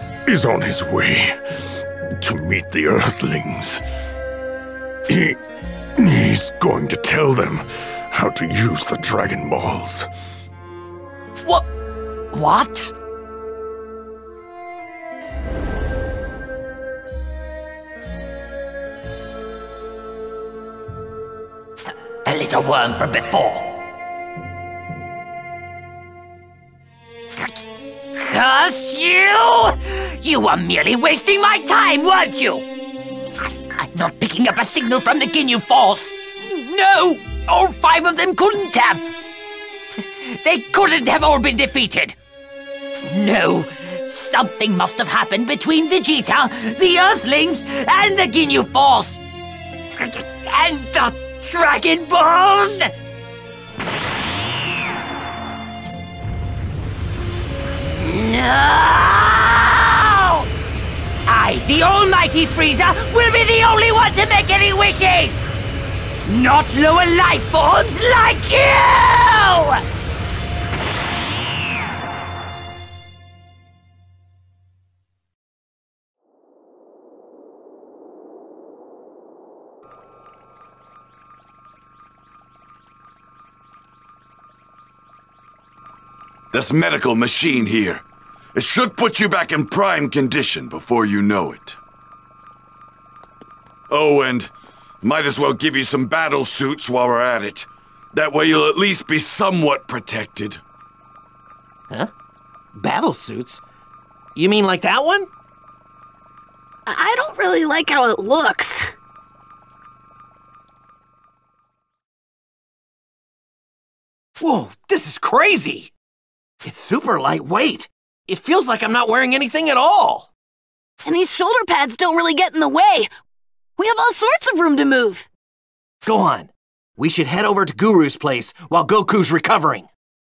is on his way to meet the Earthlings. He, he's going to tell them how to use the Dragon Balls. What? What? A little worm from before. Curse you! You were merely wasting my time, weren't you? I- I'm not picking up a signal from the Ginyu Force. No! All five of them couldn't have. They couldn't have all been defeated. No, something must have happened between Vegeta, the Earthlings, and the Ginyu Force. And the Dragon Balls! The Almighty Frieza, will be the only one to make any wishes! Not lower life forms like you! This medical machine here. It should put you back in prime condition before you know it. Oh, and might as well give you some battle suits while we're at it. That way you'll at least be somewhat protected. Huh? Battle suits? You mean like that one? I don't really like how it looks. Whoa, this is crazy! It's super lightweight. It feels like I'm not wearing anything at all. And these shoulder pads don't really get in the way. We have all sorts of room to move. Go on. We should head over to Guru's place while Goku's recovering.